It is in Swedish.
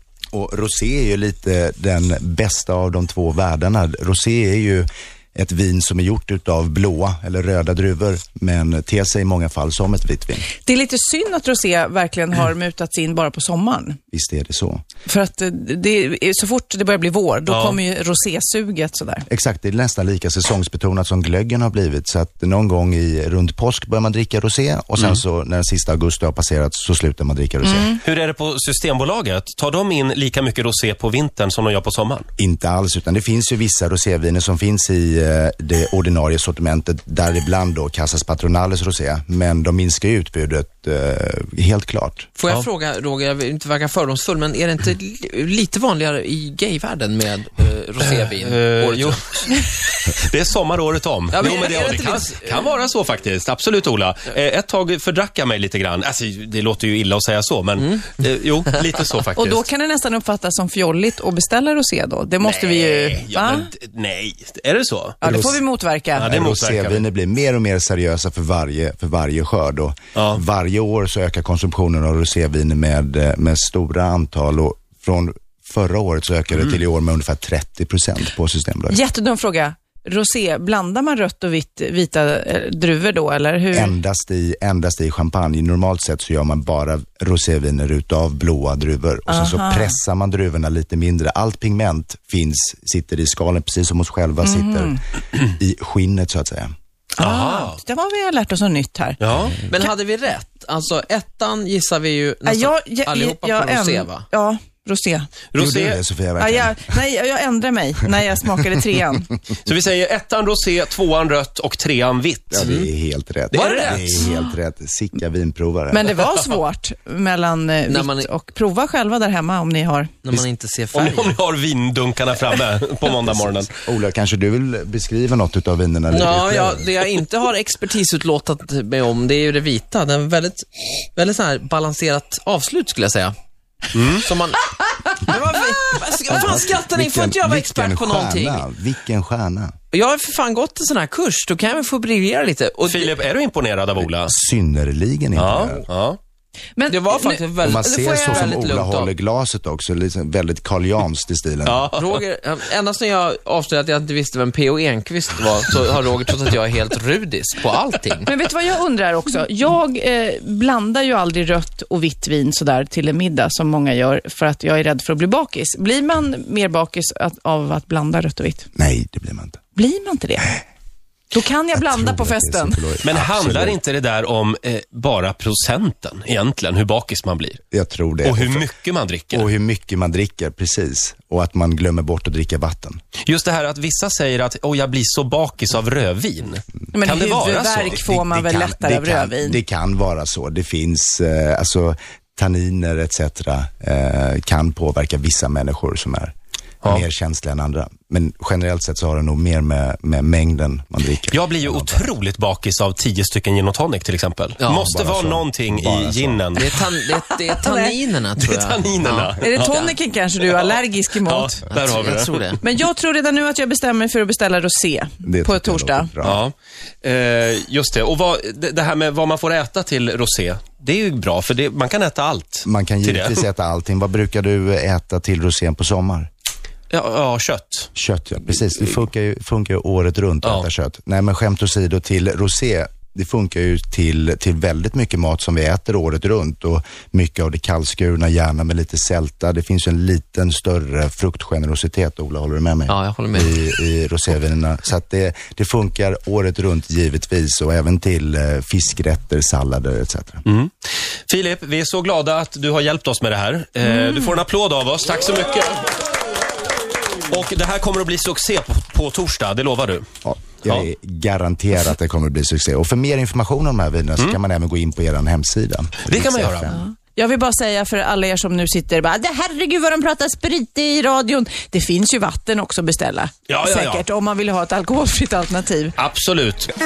Och rosé är ju lite den bästa av de två världarna. Rosé är ju ett vin som är gjort utav blåa eller röda druvor men ter sig i många fall som ett vitt vin. Det är lite synd att rosé verkligen har Mm. mutats in bara på sommaren. Visst är det så. För att eh, det, är- så fort det börjar bli vår, då kommer ju rosésuget sådär. Exakt, det är nästan lika säsongsbetonat som glöggen har blivit. Så att någon gång i, runt påsk börjar man dricka rosé och sen så när den sista augusti har passerat så slutar man dricka rosé. hur är det på Systembolaget? Tar de in lika mycket rosé på vintern som de gör på sommaren? Inte alls, utan det finns ju vissa roséviner som finns i eh, det ordinarie sortimentet, däribland då Casas Patronales rosé. Men de minskar ju utbudet, eh, helt klart. Får jag fråga Roger, jag vill inte verka fördomsfull, men är det inte li- lite vanligare i gayvärlden med eh, rosévin? Eh, året jo. runt? Det är sommar året om. Ja, men jo, men det, är det det inte kan, lite- kan vara så faktiskt. Absolut, Ola. Eh, ett tag fördrack jag mig lite grann. Alltså, det låter ju illa att säga så, men eh, jo, lite så faktiskt. Och då kan det nästan uppfattas som fjolligt att beställa rosé då. Det måste vi ju... Nej, ja, Ja, men, d- nej, är det så? ja, det får vi Ja, motverka. det motverkar vi. Roséviner blir mer och mer seriösa för varje, för varje skörd och Ja. varje år så ökar konsumtionen av rosévin med, eh, med stora antal och från förra året så ökade Mm. det till i år med ungefär 30 procent på Systembolaget. Jättedum fråga. Rosé, blandar man rött och vitt, vita eh, druvor då eller hur? Endast i, endast i champagne. Normalt sett så gör man bara roséviner utav blåa druvor och sen så pressar man druvorna lite mindre. Allt pigment finns, sitter i skalen precis som hos själva sitter i skinnet så att säga. Ah, det var vi har lärt oss något nytt här. Ja. Men hade vi rätt? Alltså ettan gissar vi ju Ja, nästan Alltså, allihopa på änd- rosé va? Ja, rosé. Gjorde du Rosé. det Sofia Ja, verkligen? jag, nej, jag ändrar mig när jag smakade trean. Så vi säger ettan rosé, tvåan rött och trean vitt. Ja, det är helt rätt. Var det det rätt? är helt rätt. Sicka vinprovare. Men det var svårt mellan eh, vitt När man är- och prova själva där hemma om ni har. När man inte ser Om, om färgen. ni har vindunkarna framme på måndag morgonen. Ola, kanske du vill beskriva något utav vinerna lite Ja, ytterligare? ja, det jag inte har expertisutlåtat mig om, det är ju det vita. Den väldigt, väldigt så här balanserat avslut skulle jag säga. Mm. Som man... Men vad- alltså, Vad fan skrattar ni? Får inte jag vara expert på vilken någonting? Stjärna, vilken stjärna. Jag har för fan gått en sån här kurs, då kan jag väl få briljera lite. Och det, Filip, är du imponerad av Ola? Synnerligen Ja. imponerad. ja. Men det var faktiskt nu, Och väldigt... man det får ser jag så göra som lite Ola lugnt av. håller glaset också, liksom väldigt Carl Jans till stilen. Ja. Roger, endast när jag avslöjade att jag inte visste vem P.O. Enquist var, så har Roger trott att jag är helt rudis på allting. Men vet du vad jag undrar också? Jag eh, blandar ju aldrig rött och vitt vin sådär till en middag som många gör för att jag är rädd för att bli bakis. Blir man mer bakis att, av att blanda rött och vitt? Nej, det blir man inte. Blir man inte det? Då kan jag, blanda tror på att det är festen. så förlåt. Men handlar Absolut. inte det där om eh, bara procenten egentligen, hur bakis man blir? Jag tror det. Och hur Eh, för- mycket man dricker? och hur mycket man dricker, precis. Och att man glömmer bort att dricka vatten. Just det här att vissa säger att åh, jag blir så bakis av rödvin. Men kan det vara så? huvudvärk får man väl lättare det av kan, rödvin? Det kan vara så. Det finns, eh, alltså tanniner etc. Eh, kan påverka vissa människor som är mer känsliga än andra. Men generellt sett så har det nog mer med, med mängden man dricker. Jag blir ju otroligt bakis av tio stycken gin och tonic till exempel. Måste bara vara så. någonting Bara i så. ginen. Det är, tan, det, det är tanninerna, tror Det är jag. tanninerna. Är det toniken kanske du är allergisk Ja, emot? där har vi Jag det. tror det. Men jag tror redan nu att jag bestämmer mig för att beställa rosé Det tycker på jag torsdag. låter bra. Ja, eh, just det. Och vad, det, det här med vad man får äta till rosé, det är ju bra för det, man kan äta allt. Man kan till det. givetvis äta allting. Vad brukar du äta till rosén på sommar? Ja, ja, kött. Kött ja, precis. Det funkar ju, funkar ju året runt att Ja. äta kött. Nej men skämt åsido till rosé, det funkar ju till, till väldigt mycket mat som vi äter året runt och mycket av det kallskurna, gärna med lite sälta. Det finns ju en liten större fruktgenerositet, Ola håller du med mig? Ja, jag håller med. I, i rosévinerna. Så att det, det funkar året runt givetvis och även till eh, fiskrätter, sallader etc. Mm. Filip, vi är så glada att du har hjälpt oss med det här. Eh, Du får en applåd av oss. Tack så mycket. Och det här kommer att bli succé på, på torsdag, det lovar du. Ja, jag är garanterad att det kommer att bli succé. Och för mer information om de här vinerna så kan man även gå in på er hemsida. Mm. Det kan man Riks göra. FM. Jag vill bara säga för alla er som nu sitter och bara, "Det- herregud vad de pratar sprit i radion. Det finns ju vatten också att beställa. Ja, ja, ja. Säkert, om man vill ha ett alkoholfritt alternativ. Absolut.